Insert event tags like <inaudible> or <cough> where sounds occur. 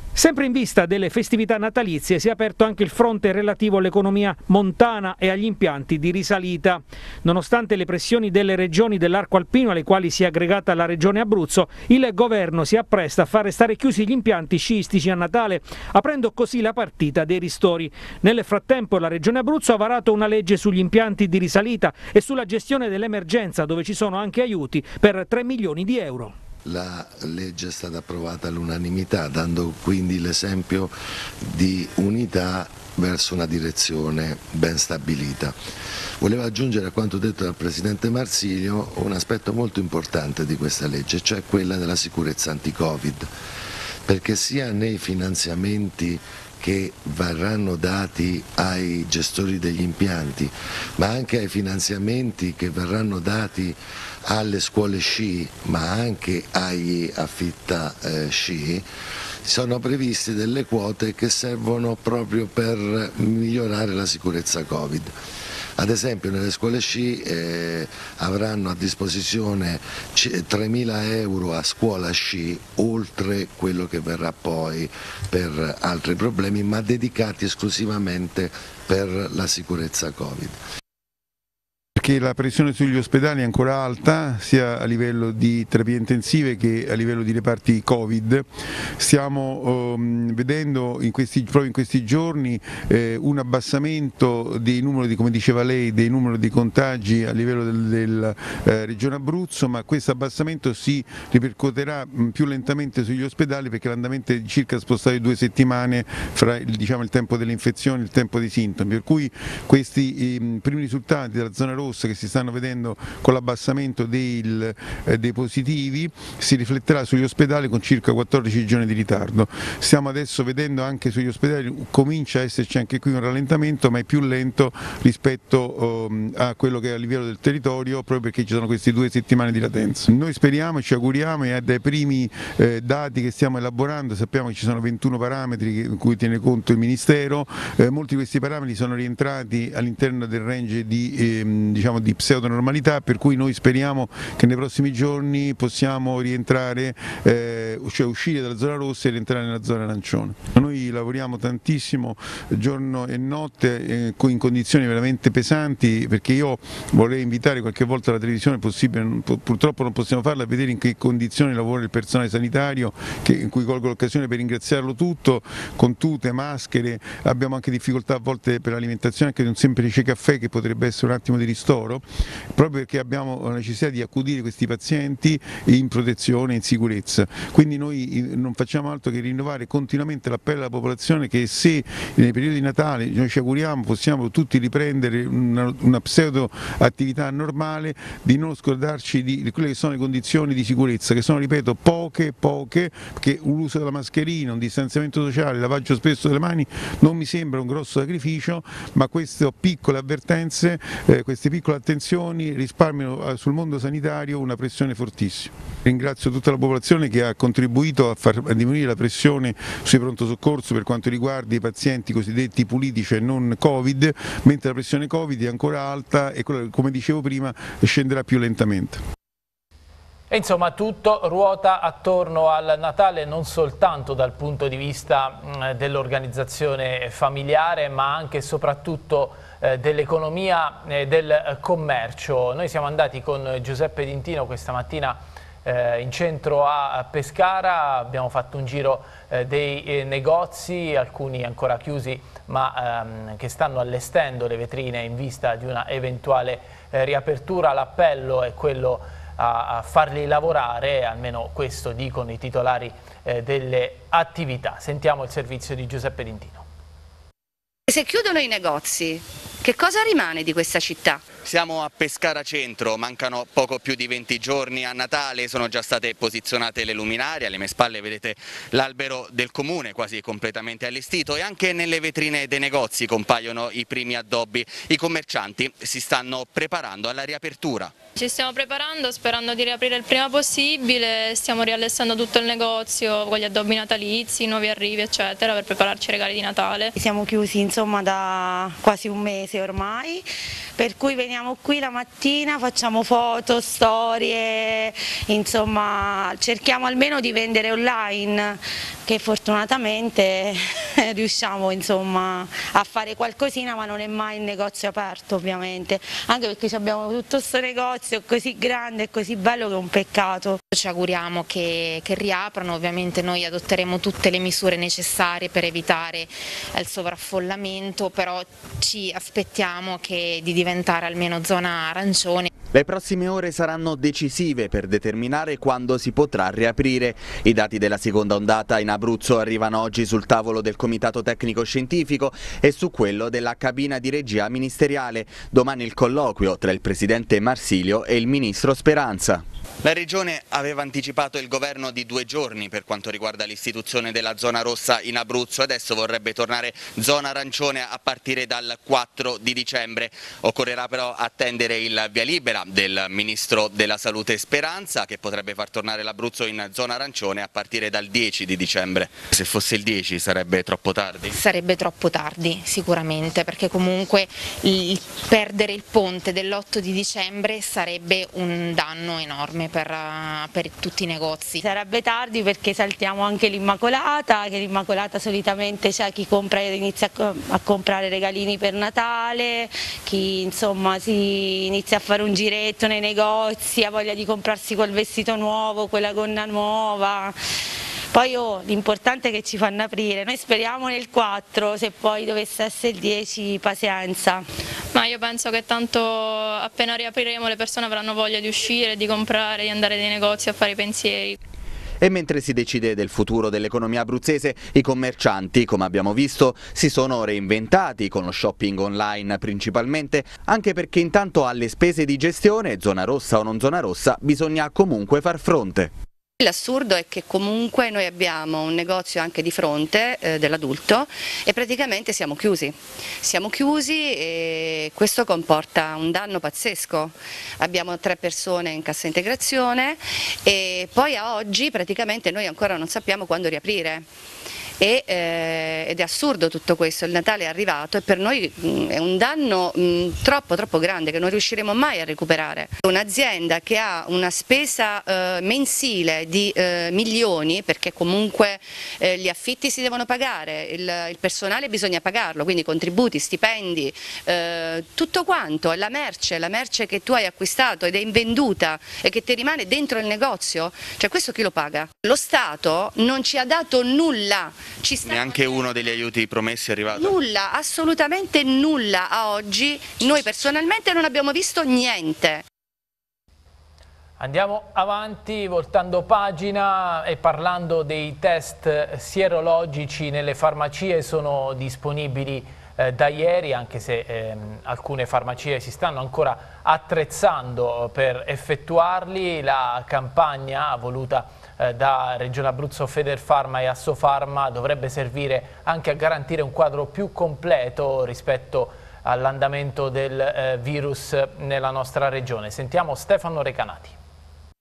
Sempre in vista delle festività natalizie si è aperto anche il fronte relativo all'economia montana e agli impianti di risalita. Nonostante le pressioni delle regioni dell'arco alpino alle quali si è aggregata la regione Abruzzo, il governo si appresta a far restare chiusi gli impianti sciistici a Natale, aprendo così la partita dei ristori. Nel frattempo la regione Abruzzo ha varato una legge sugli impianti di risalita e sulla gestione dell'emergenza dove ci sono anche aiuti per 3 milioni di euro la legge è stata approvata all'unanimità, dando quindi l'esempio di unità verso una direzione ben stabilita. Volevo aggiungere a quanto detto dal Presidente Marsilio un aspetto molto importante di questa legge, cioè quella della sicurezza anti-Covid, perché sia nei finanziamenti che verranno dati ai gestori degli impianti, ma anche ai finanziamenti che verranno dati alle scuole sci, ma anche agli affitta eh, sci, sono previste delle quote che servono proprio per migliorare la sicurezza Covid. Ad esempio nelle scuole sci eh, avranno a disposizione 3.000 euro a scuola sci, oltre quello che verrà poi per altri problemi, ma dedicati esclusivamente per la sicurezza Covid perché la pressione sugli ospedali è ancora alta sia a livello di terapie intensive che a livello di reparti Covid. Stiamo um, vedendo in questi, proprio in questi giorni eh, un abbassamento dei numeri, come diceva lei, dei numeri di contagi a livello della del, eh, Regione Abruzzo, ma questo abbassamento si ripercuoterà più lentamente sugli ospedali perché l'andamento è circa spostato di due settimane fra diciamo, il tempo delle infezioni e il tempo dei sintomi, per cui questi eh, primi risultati della zona rossa che si stanno vedendo con l'abbassamento eh, dei positivi si rifletterà sugli ospedali con circa 14 giorni di ritardo. Stiamo adesso vedendo anche sugli ospedali, comincia a esserci anche qui un rallentamento ma è più lento rispetto um, a quello che è a livello del territorio proprio perché ci sono queste due settimane di latenza. Noi speriamo, ci auguriamo e dai primi eh, dati che stiamo elaborando sappiamo che ci sono 21 parametri in cui tiene conto il Ministero, eh, molti di questi parametri sono rientrati all'interno del range di, ehm, diciamo di pseudonormalità per cui noi speriamo che nei prossimi giorni possiamo rientrare, eh, cioè uscire dalla zona rossa e rientrare nella zona arancione. Noi lavoriamo tantissimo giorno e notte eh, in condizioni veramente pesanti perché io vorrei invitare qualche volta la televisione possibile, purtroppo non possiamo farla, a vedere in che condizioni lavora il personale sanitario che, in cui colgo l'occasione per ringraziarlo tutto, con tute, maschere, abbiamo anche difficoltà a volte per l'alimentazione anche di un semplice caffè che potrebbe essere un attimo di ristoro, proprio perché abbiamo la necessità di accudire questi pazienti in protezione, in sicurezza. Quindi noi non facciamo altro che rinnovare continuamente l'appello alla popolazione che se nei periodi di Natale noi ci auguriamo possiamo tutti riprendere una, una pseudo attività normale, di non scordarci di, di, quelle che sono le condizioni di sicurezza, che sono, ripeto, poche, poche, perché l'uso della mascherina, un distanziamento sociale, lavaggio spesso delle mani non mi sembra un grosso sacrificio, ma queste piccole avvertenze, eh, queste piccole attenzioni risparmiano eh, sul mondo sanitario una pressione fortissima. Ringrazio tutta la popolazione che ha contribuito a far diminuire la pressione sui pronto soccorso per quanto riguarda i pazienti cosiddetti pulitici e non Covid, mentre la pressione Covid è ancora alta e come dicevo prima scenderà più lentamente. Insomma tutto ruota attorno al Natale non soltanto dal punto di vista dell'organizzazione familiare ma anche e soprattutto dell'economia e del commercio. Noi siamo andati con Giuseppe Dintino questa mattina eh, in centro a Pescara, abbiamo fatto un giro eh, dei eh, negozi, alcuni ancora chiusi ma ehm, che stanno allestendo le vetrine in vista di una eventuale eh, riapertura. L'appello è quello a, farli lavorare, almeno questo dicono i titolari eh, delle attività. Sentiamo il servizio di Giuseppe Dintino. Se chiudono i negozi, che cosa rimane di questa città? Siamo a Pescara Centro, mancano poco più di 20 giorni a Natale, sono già state posizionate le luminarie, alle mie spalle vedete l'albero del comune quasi completamente allestito e anche nelle vetrine dei negozi compaiono i primi addobbi. I commercianti si stanno preparando alla riapertura. Ci stiamo preparando sperando di riaprire il prima possibile, stiamo riallestendo tutto il negozio con gli addobbi natalizi, nuovi arrivi eccetera per prepararci ai regali di Natale. Siamo chiusi insomma da quasi un mese ormai, per cui veniamo qui la mattina, facciamo foto, storie, insomma cerchiamo almeno di vendere online che fortunatamente <laughs> riusciamo insomma, a fare qualcosina ma non è mai il negozio aperto ovviamente, anche perché abbiamo tutto questo negozio così grande e così bello che è un peccato. Ci auguriamo che, che riaprano, ovviamente noi adotteremo tutte le misure necessarie per evitare il sovraffollamento, però ci aspettiamo che, di diventare almeno zona arancione. Le prossime ore saranno decisive per determinare quando si potrà riaprire. I dati della seconda ondata in Abruzzo arrivano oggi sul tavolo del Comitato Tecnico Scientifico e su quello della cabina di regia ministeriale. Domani il colloquio tra il Presidente Marsilio e il Ministro Speranza. La Regione aveva anticipato il governo di due giorni per quanto riguarda l'istituzione della zona rossa in Abruzzo, adesso vorrebbe tornare zona arancione a partire dal 4 di dicembre. Occorrerà però attendere il via libera del Ministro della Salute Speranza che potrebbe far tornare l'Abruzzo in zona arancione a partire dal 10 di dicembre. Se fosse il 10 sarebbe troppo tardi? Sarebbe troppo tardi sicuramente perché comunque il perdere il ponte dell'8 di dicembre sarebbe un danno enorme come per, uh, per, tutti i negozi. Sarebbe tardi perché saltiamo anche l'Immacolata, che l'Immacolata solitamente c'è chi compra, inizia a comprare regalini per Natale, chi insomma si inizia a fare un giretto nei negozi, ha voglia di comprarsi quel vestito nuovo, quella gonna nuova. Poi oh, l'importante è che ci fanno aprire, noi speriamo nel 4, se poi dovesse essere il 10 pazienza. Ma io penso che tanto appena riapriremo le persone avranno voglia di uscire, di comprare, di andare nei negozi a fare i pensieri. E mentre si decide del futuro dell'economia abruzzese, i commercianti, come abbiamo visto, si sono reinventati con lo shopping online principalmente, anche perché intanto alle spese di gestione, zona rossa o non zona rossa, bisogna comunque far fronte. L'assurdo è che comunque noi abbiamo un negozio anche di fronte eh, dell'adulto e praticamente siamo chiusi. Siamo chiusi e questo comporta un danno pazzesco. Abbiamo tre persone in cassa integrazione e poi a oggi praticamente noi ancora non sappiamo quando riaprire e, eh, ed è assurdo tutto questo, il Natale è arrivato e per noi mh, mm, è un danno mh, mm, troppo troppo grande che non riusciremo mai a recuperare. Un'azienda che ha una spesa eh, mensile di eh, milioni perché comunque eh, gli affitti si devono pagare, il, il, personale bisogna pagarlo, quindi contributi, stipendi, eh, tutto quanto, la merce, la merce che tu hai acquistato ed è invenduta e che ti rimane dentro il negozio, cioè questo chi lo paga? Lo Stato non ci ha dato nulla Neanche uno degli aiuti promessi è arrivato? Nulla, assolutamente nulla a oggi. Noi personalmente non abbiamo visto niente. Andiamo avanti voltando pagina e parlando dei test sierologici nelle farmacie sono disponibili eh, da ieri anche se eh, alcune farmacie si stanno ancora attrezzando per effettuarli. La campagna voluta eh, da Regione Abruzzo Federfarma e Assofarma dovrebbe servire anche a garantire un quadro più completo rispetto all'andamento del eh, virus nella nostra regione. Sentiamo Stefano Recanati.